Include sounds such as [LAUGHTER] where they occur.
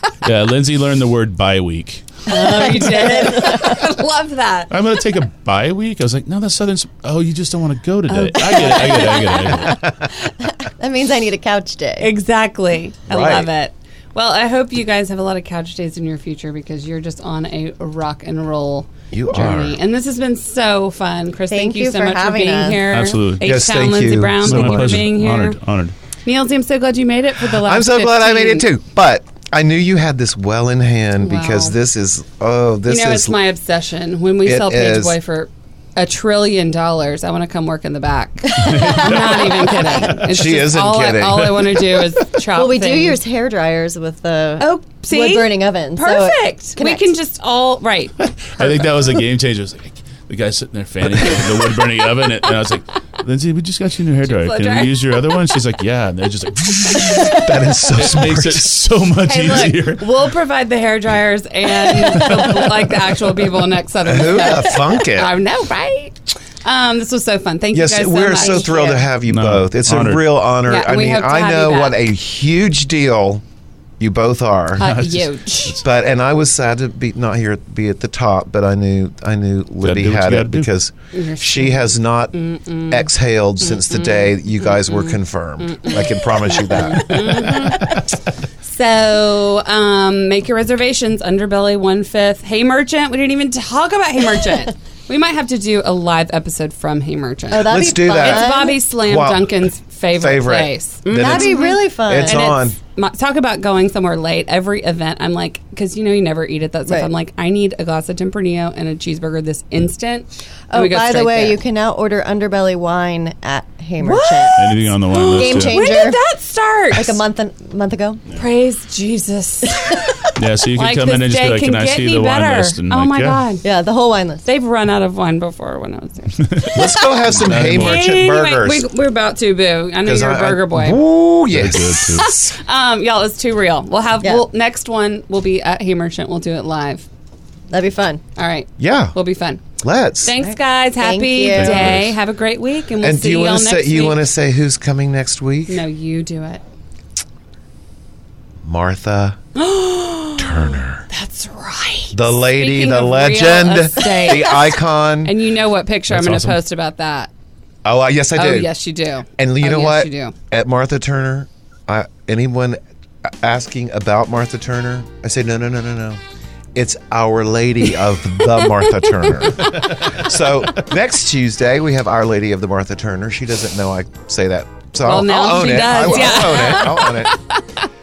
yeah. Lindsay learned the word bye week. Oh, you did. [LAUGHS] I love that. I'm gonna take a bye week. I was like, no, that's Southern. Sp- oh, you just don't want to go Oh. today. I get it. I get it. I get it. [LAUGHS] I get it. That means I need a couch day. Exactly. I Right. love it. Well, I hope you guys have a lot of couch days in your future because you're just on a rock and roll You journey. are. And this has been so fun, Chris. Thank Thank, you so for much for having being us. here. Absolutely. H Yes, Town, thank Lindsey you Brown, so thank My you for much. pleasure. being here. Honored. Honored. Neil Z, I'm so glad you made it for the last. I'm so glad I made it 15. too. But I knew you had this well in hand because Wow. this is oh this You know, is it's my obsession. When we It sell Page is. Boy for a trillion dollars, I want to come work in the [LAUGHS] back. I'm not even kidding. It's She just isn't all kidding. I, all I want to do [LAUGHS] is chop. Well, we do things. use hair dryers with the Oh, see? wood burning oven. so it Perfect. we connects. can just all [LAUGHS] right. I think that was a game changer. It was like, the guy sitting there fanning the wood burning oven, and I was like, Lindsay, we just got you a new hair dryer. blow Can dry? we use your other one? She's like, yeah. And they're just like, [LAUGHS] that is so smart. makes it so much Hey, easier. look, we'll provide the hair dryers and the, [LAUGHS] like the actual people next Southern. [LAUGHS] Who the funk it? I know, right? Um, this was so fun. Thank Yes, you guys we're so so, much. thrilled to have you No, both. It's honored. a real honor. Yeah, I we mean, hope to I have you know back. what a huge deal you both are. Uh, It's just- huge. But and I was sad to be not here, be at the top. But I knew I knew Libby do what had you gotta it do. because she has not exhaled since the day you guys were confirmed. I can promise [LAUGHS] you that. So um, make your reservations. Underbelly one fifth. Hey Merchant. We didn't even talk about Hey [LAUGHS] Merchant. we might have to do a live episode from Hey Merchant. Oh, that'd Let's be do fun. that. it's Bobby Slam Wow. Duncan's favorite, Favorite. place. Mm, Then That'd be it's- really fun. it's And on. it's my, talk about going somewhere late. Every event, I'm like, because you know you never eat at that stuff. Right. I'm like, I need a glass of tempranillo and a cheeseburger this instant. And Oh, we go by the straight way, there. you can now order underbelly wine at Hay Merchant. What? Anything on the wine list? Game yeah. changer. When did that start? Like a month and month ago. Praise [LAUGHS] Jesus! Yeah, so you can like come this in and just day be like, can can I get see any the better. wine list? And oh like, my yeah. God! Yeah, the whole wine list. They've run out of wine before when I was there. Let's go have some Not Hay anymore. Merchant burgers. we, we're about to boo. I know 'Cause you're a I- I- burger boy. Ooh, Good, [LAUGHS] yes. too. Um, y'all, it's too real. We'll have Yeah. we'll, next one. will be at Hey Merchant. We'll do it live. That'd be fun. All right. Yeah. We'll be fun. Let's. Thanks, guys. Thank Happy you. Thank you, day. guys. Have a great week, and we'll and see do you all want to say next you week. want to say who's coming next week? No, you do it. Martha Turner, That's right. the lady, Speaking the of real legend, estate. the icon. [LAUGHS] And you know what picture I'm That's going to awesome. post about that? oh, uh, yes, I do. Oh, yes, you do. And you Oh, know yes, what? You do. At Martha Turner, I, anyone asking about Martha Turner, I say no, no, no, no, no. It's Our Lady of [LAUGHS] the Martha Turner. so next Tuesday we have Our Lady of the Martha Turner. She doesn't know I say that, so Well, I'll, now I'll own she it. does, I, will yeah. own it. I'll own [LAUGHS] it.